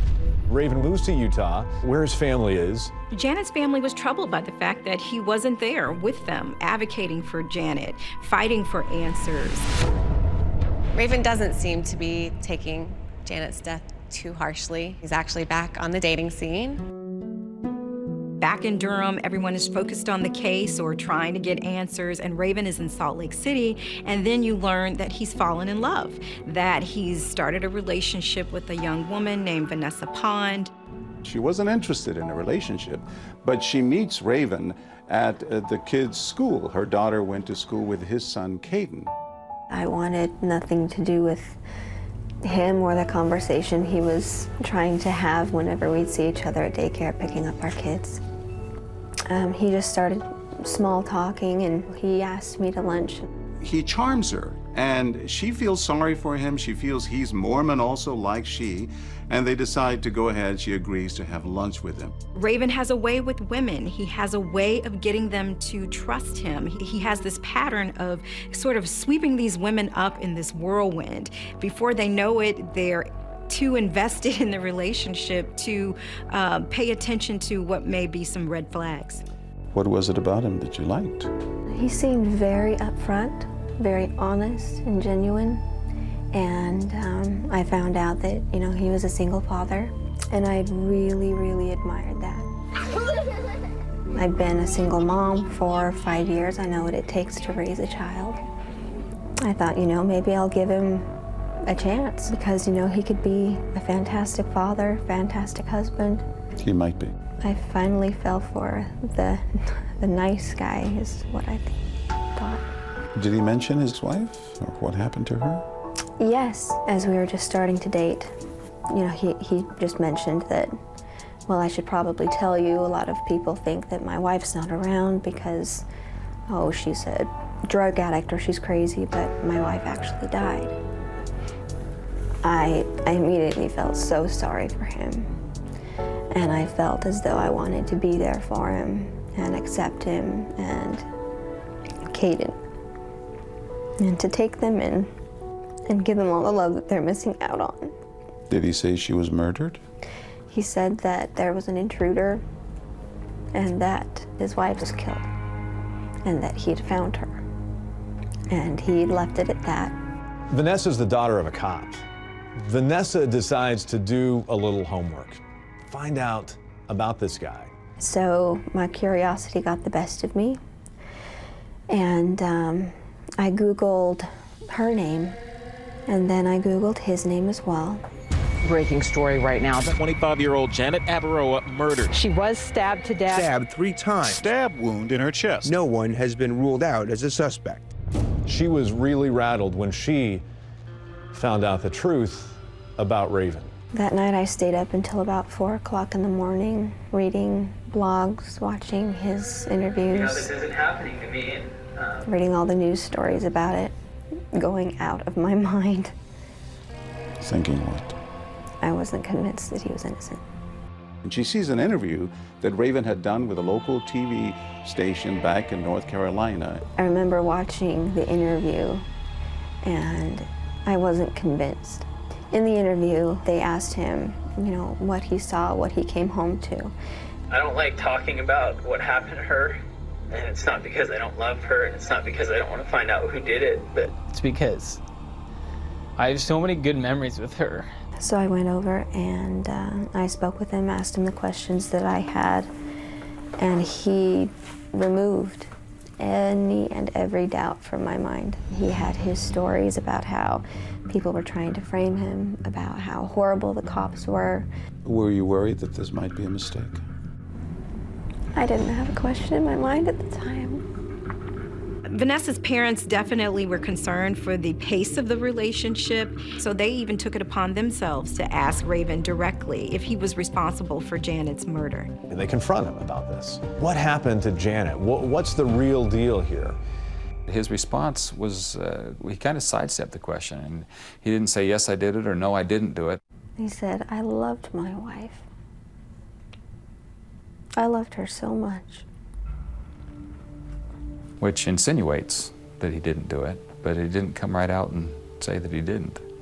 Raven moves to Utah, where his family is. Janet's family was troubled by the fact that he wasn't there with them, advocating for Janet, fighting for answers. Raven doesn't seem to be taking Janet's death too harshly. He's actually back on the dating scene. Back in Durham, everyone is focused on the case or trying to get answers, and Raven is in Salt Lake City. And then you learn that he's fallen in love, that he's started a relationship with a young woman named Vanessa Pond. She wasn't interested in a relationship, but she meets Raven at uh, the kid's school. Her daughter went to school with his son, Caden. I wanted nothing to do with him or the conversation he was trying to have whenever we'd see each other at daycare picking up our kids. Um, he just started small talking and he asked me to lunch. He charms her and she feels sorry for him. She feels he's Mormon also like she and they decide to go ahead. She agrees to have lunch with him. Raven has a way with women. He has a way of getting them to trust him. He, he has this pattern of sort of sweeping these women up in this whirlwind. Before they know it, they're too invested in the relationship to uh, pay attention to what may be some red flags. What was it about him that you liked? He seemed very upfront, very honest and genuine. And um, I found out that, you know, he was a single father. And I really, really admired that. I've been a single mom for five years. I know what it takes to raise a child. I thought, you know, maybe I'll give him a chance because, you know, he could be a fantastic father, fantastic husband. He might be. I finally fell for the, the nice guy is what I th thought. Did he mention his wife or what happened to her? Yes, as we were just starting to date, you know, he, he just mentioned that, well, I should probably tell you, a lot of people think that my wife's not around because, oh, she's a drug addict or she's crazy, but my wife actually died. I, I immediately felt so sorry for him. And I felt as though I wanted to be there for him and accept him and Caden. And to take them in and give them all the love that they're missing out on. Did he say she was murdered? He said that there was an intruder and that his wife was killed and that he'd found her. And he left it at that. Vanessa's the daughter of a cop. Vanessa decides to do a little homework, find out about this guy. So my curiosity got the best of me. And um, I Googled her name, and then I Googled his name as well. Breaking story right now. 25-year-old Janet Abaroa murdered. She was stabbed to death. Stabbed three times. Stab wound in her chest. No one has been ruled out as a suspect. She was really rattled when she found out the truth about Raven. That night I stayed up until about 4 o'clock in the morning, reading blogs, watching his interviews. You know, this isn't happening to me. And. Reading all the news stories about it, going out of my mind. Thinking what? I wasn't convinced that he was innocent. And she sees an interview that Raven had done with a local TV station back in North Carolina. I remember watching the interview and I wasn't convinced. In the interview, they asked him, you know, what he saw, what he came home to. I don't like talking about what happened to her, and it's not because I don't love her, and it's not because I don't want to find out who did it, but it's because I have so many good memories with her. So I went over and uh, I spoke with him, asked him the questions that I had, and he removed any and every doubt from my mind. He had his stories about how people were trying to frame him, about how horrible the cops were. Were you worried that this might be a mistake? I didn't have a question in my mind at the time. Vanessa's parents definitely were concerned for the pace of the relationship, so they even took it upon themselves to ask Raven directly if he was responsible for Janet's murder. And they confront him about this. What happened to Janet? What's the real deal here? His response was, uh, he kind of sidestepped the question, and he didn't say, yes, I did it, or no, I didn't do it. He said, I loved my wife. I loved her so much. Which insinuates that he didn't do it, but he didn't come right out and say that he didn't.